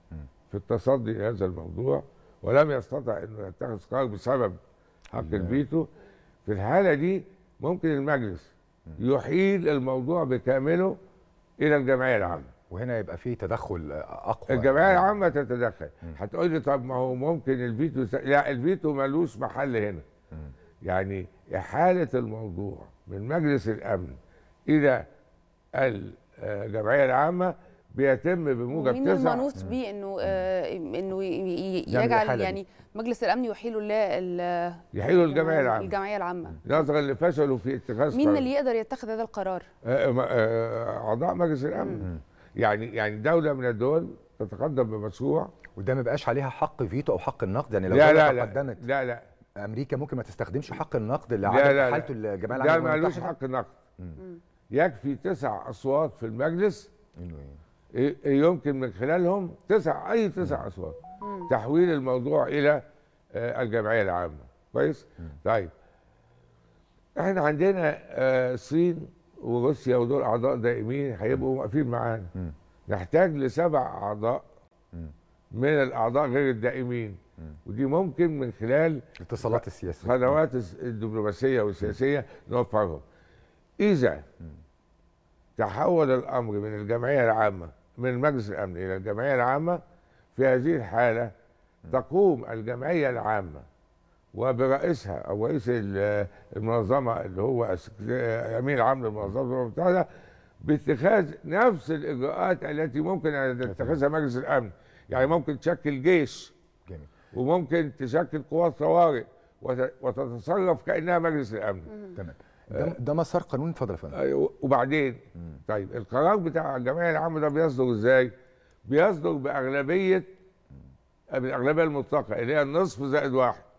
في التصدي لهذا الموضوع ولم يستطع إنه يتخذ قرار بسبب حق الفيتو. في الحالة دي ممكن المجلس يحيل الموضوع بكامله إلى الجمعية العامة. وهنا يبقى في تدخل أقوى. الجمعية العامة تتدخل. هتقول لي طب ما هو ممكن الفيتو س... لا الفيتو ملوش محل هنا. يعني إحالة الموضوع من مجلس الأمن إلى الجمعية العامة بيتم بموجب مين تسع المنوط بيه إنه آه إنه يجعل. يعني مجلس الأمن يحيله ل- يحيلوا الجمعية العامة. الجمعية العامة. نظرا فشلوا في اتخاذ مين. اللي يقدر يتخذ هذا القرار؟ آه، ما- آه، أعضاء مجلس الأمن. يعني يعني دولة من الدول تتقدم بمشروع. وده ما بيبقاش عليها حق فيتو أو حق النقد يعني لو لا لا لا. تقدمت. لا لا. أمريكا ممكن ما تستخدمش حق النقد اللي لا لا. حالته لا الجمعيه العامة مالوش المتحدة. حق نقد يكفي تسع أصوات في المجلس. إنه إيه؟ يمكن من خلالهم تسع أي تسع أصوات. تحويل الموضوع إلى آه، الجمعية العامة. كويس؟ طيب. إحنا عندنا آه، الصين وروسيا ودول أعضاء دائمين هيبقوا واقفين معانا. نحتاج لسبع أعضاء من الأعضاء غير الدائمين. ودي ممكن من خلال الاتصالات السياسية. قنوات الس- الدبلوماسية والسياسية نوفرهم. إذا تحول الأمر من الجمعية العامة من مجلس الأمن إلى الجمعية العامة في هذه الحالة تقوم الجمعية العامة وبرئيسها أو رئيس ال- المنظمة اللي هو الامين العام للمنظمة المتحدة باتخاذ نفس الإجراءات التي ممكن أن يتخذها مجلس الأمن. يعني ممكن تشكل جيش جميل. وممكن تشكل قوات طوارئ وت- وتتصرف كأنها مجلس الأمن. تمام. ده, ده مسار قانوني اتفضل يا فندم. أيوة، وبعدين؟ طيب القرار بتاع الجمعيه العامه ده بيصدر إزاي؟ بيصدر بأغلبية بالاغلبيه المطلقه اللي هي النصف زائد واحد.